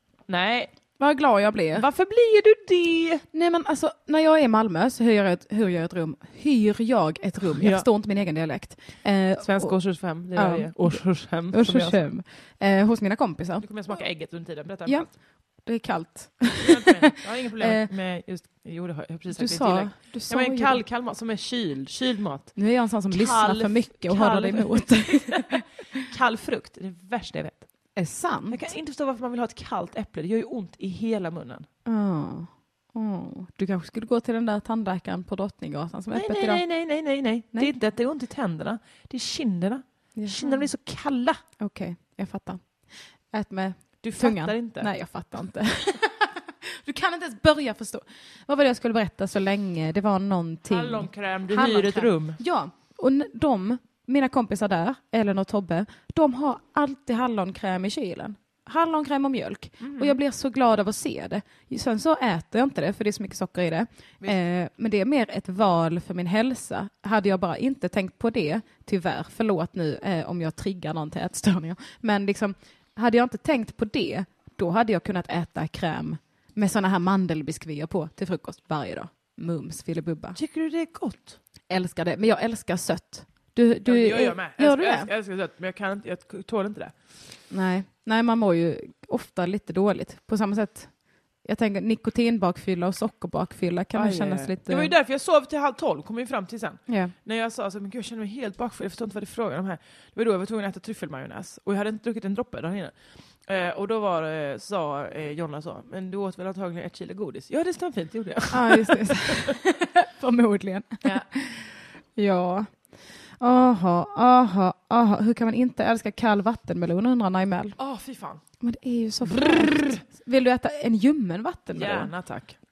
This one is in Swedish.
Nej, Mm, Vad glad jag blir. Varför blir du det? Nej men alltså, när jag är i Malmö så hyr jag ett, hyr jag ett rum. Hyr jag ett rum? Jag Ja. förstår inte min egen dialekt. Eh, Svensk och- årskurs 5. Det Ja. är det. Årskurs 5. och- hem. Eh, hos mina kompisar. Nu kommer jag smaka ägget under tiden. Berätta. Ja. Det är kallt. Jag har inga problem Eh, med just... Jo, det har jag precis sagt. Du det är ett sa, du tillägg. Ja, sa men ju kall, det. kall mat som är kyld. Kyld mat. Nu är jag en sån som lyssnar för mycket och har det kall- emot. Kall frukt, det är det värsta jag vet. är sant? Jag kan inte förstå varför man vill ha ett kallt äpple. Det gör ju ont i hela munnen. Ah. Ah. Du kanske skulle gå till den där tandläkaren på Drottninggatan som är Nej, öppet nej, idag? nej, nej, nej, nej, nej. Det Nej. är inte att det är ont i tänderna. Det är kinderna. Jaha. Kinderna blir så kalla. Okej, jag fattar. Ät med Du Tungan. fattar inte. Nej, jag fattar inte. du kan inte ens börja förstå. Vad var det jag skulle berätta så länge? Det var någonting. Hallonkräm, du hyr Hallonkräm. ett rum. Ja, och n- de, mina kompisar där, Ellen och Tobbe, de har alltid hallonkräm i kylen. Hallonkräm och mjölk. Och jag blir så glad av att se det. Sen så äter jag inte det för det är så mycket socker i det. Visst. Eh, men det är mer ett val för min hälsa. Hade jag bara inte tänkt på det, tyvärr, förlåt nu eh, om jag triggar någon till ätstörningar, men liksom, hade jag inte tänkt på det, då hade jag kunnat äta kräm med såna här mandelbiskvier på till frukost varje dag. Mums filibubba. Tycker du det är gott? Älskar det, men jag älskar sött. Du, du, Du, jag gör med. Gör jag, du älskar- det? jag älskar sött, men jag, kan inte, jag tål inte det. Nej. Nej, man mår ju ofta lite dåligt. På samma sätt, jag tänker nikotinbakfylla och sockerbakfylla kan väl Aj, kännas aj, aj. lite... Det var ju därför jag sov till halv tolv, kom vi fram till sen. ja. När jag sa så, men gud, jag känner mig helt bakfull, jag förstår inte vad det är frågan om här. Det var då jag var tvungen att äta tryffelmajonnäs och jag hade inte druckit en droppe dagen innan. Eh, och då var, eh, sa eh, Jonna så, men du åt väl antagligen ett kilo godis? Ja det stämmer fint, det gjorde jag. Ja, just det. Förmodligen. Ja. Ja. Aha, aha, aha. Hur kan man inte älska kall vattenmelon undrar Naimel. Åh fy fan, Men det är ju så fräscht. Vill du äta en ljummen vattenmelon? gärna tack.